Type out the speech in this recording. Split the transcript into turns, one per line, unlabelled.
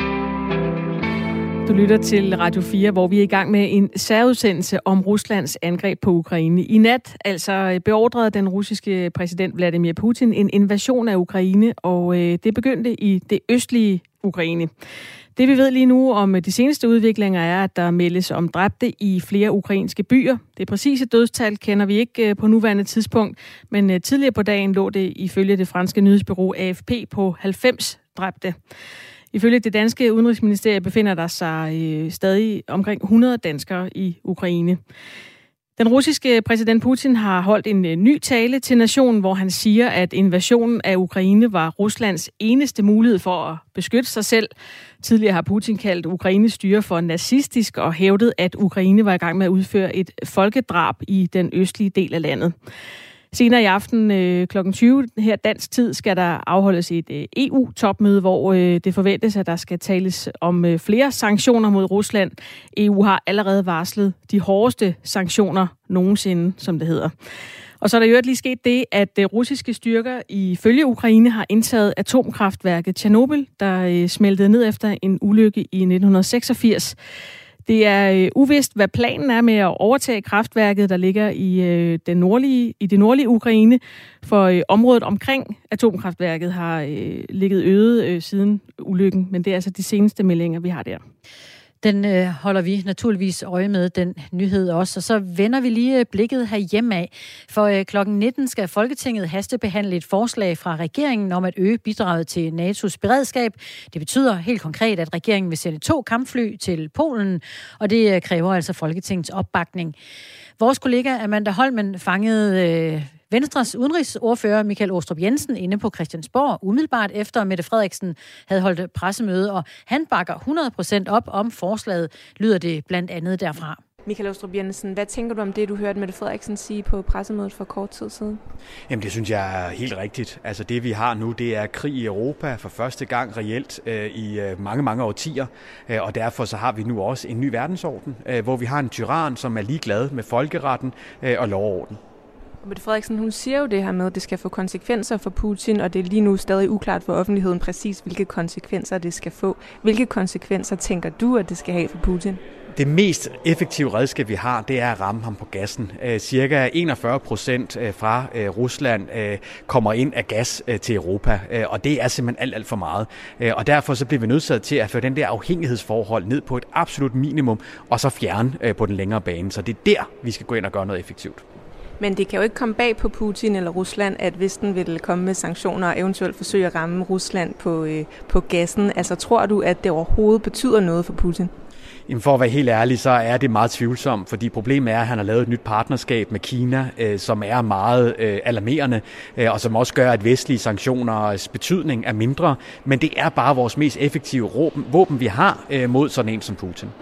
Du lytter til Radio 4, hvor vi er i gang med en særudsendelse om Ruslands angreb på Ukraine. I nat altså beordrede den russiske præsident Vladimir Putin en invasion af Ukraine, og det begyndte i det østlige Ukraine. Det vi ved lige nu om øh, de seneste udviklinger er, at der meldes om dræbte i flere ukrainske byer. Det præcise dødstal kender vi ikke øh, på nuværende tidspunkt, men øh, tidligere på dagen lå det ifølge det franske nyhedsbureau AFP på 90 dræbte. Ifølge det danske udenrigsministerium befinder der sig stadig omkring 100 danskere i Ukraine. Den russiske præsident Putin har holdt en øh, ny tale til nationen, hvor han siger, at invasionen af Ukraine var Ruslands eneste mulighed for at beskytte sig selv. Tidligere har Putin kaldt Ukraines styre for nazistisk og hævdet, at Ukraine var i gang med at udføre et folkedrab i den østlige del af landet. Senere i aften øh, kl. 20 her dansk tid skal der afholdes et øh, EU-topmøde, hvor øh, det forventes, at der skal tales om øh, flere sanktioner mod Rusland. EU har allerede varslet de hårdeste sanktioner nogensinde, som det hedder. Og så er der jo lige sket det, at øh, russiske styrker ifølge Ukraine har indtaget atomkraftværket Tjernobyl, der øh, smeltede ned efter en ulykke i 1986. Det er øh, uvist, hvad planen er med at overtage kraftværket, der ligger i, øh, den nordlige, i det nordlige Ukraine, for øh, området omkring atomkraftværket har øh, ligget øde øh, siden ulykken, men det er altså de seneste meldinger, vi har der.
Den øh, holder vi naturligvis øje med, den nyhed også. Og så vender vi lige øh, blikket herhjemme af. For øh, klokken 19 skal Folketinget hastebehandle et forslag fra regeringen om at øge bidraget til NATO's beredskab. Det betyder helt konkret, at regeringen vil sende to kampfly til Polen, og det øh, kræver altså Folketingets opbakning. Vores kollega Amanda Holmen fangede øh, Venstres udenrigsordfører Michael Ostrup Jensen inde på Christiansborg, umiddelbart efter Mette Frederiksen havde holdt pressemøde, og han bakker 100% op om forslaget, lyder det blandt andet derfra.
Michael Ostrup Jensen, hvad tænker du om det, du hørte Mette Frederiksen sige på pressemødet for kort tid siden?
Jamen det synes jeg er helt rigtigt. Altså det vi har nu, det er krig i Europa for første gang reelt øh, i øh, mange, mange årtier. Øh, og derfor så har vi nu også en ny verdensorden, øh, hvor vi har en tyran, som er ligeglad med folkeretten øh, og lovorden.
Mette Frederiksen, hun siger jo det her med, at det skal få konsekvenser for Putin, og det er lige nu stadig uklart for offentligheden præcis, hvilke konsekvenser det skal få. Hvilke konsekvenser tænker du, at det skal have for Putin?
Det mest effektive redskab, vi har, det er at ramme ham på gassen. Øh, cirka 41 procent øh, fra øh, Rusland kommer ind af gas til Europa, og det er simpelthen alt, alt for meget. Og derfor så bliver vi nødsaget til at føre den der afhængighedsforhold ned på et absolut minimum, og så fjerne på den længere bane. Så det er der, vi skal gå ind og gøre noget effektivt.
Men det kan jo ikke komme bag på Putin eller Rusland, at Vesten vil komme med sanktioner og eventuelt forsøge at ramme Rusland på, øh, på gassen. Altså tror du, at det overhovedet betyder noget for Putin?
Jamen for at være helt ærlig, så er det meget tvivlsomt, fordi problemet er, at han har lavet et nyt partnerskab med Kina, øh, som er meget øh, alarmerende, øh, og som også gør, at vestlige sanktioners betydning er mindre. Men det er bare vores mest effektive våben, vi har øh, mod sådan en som Putin.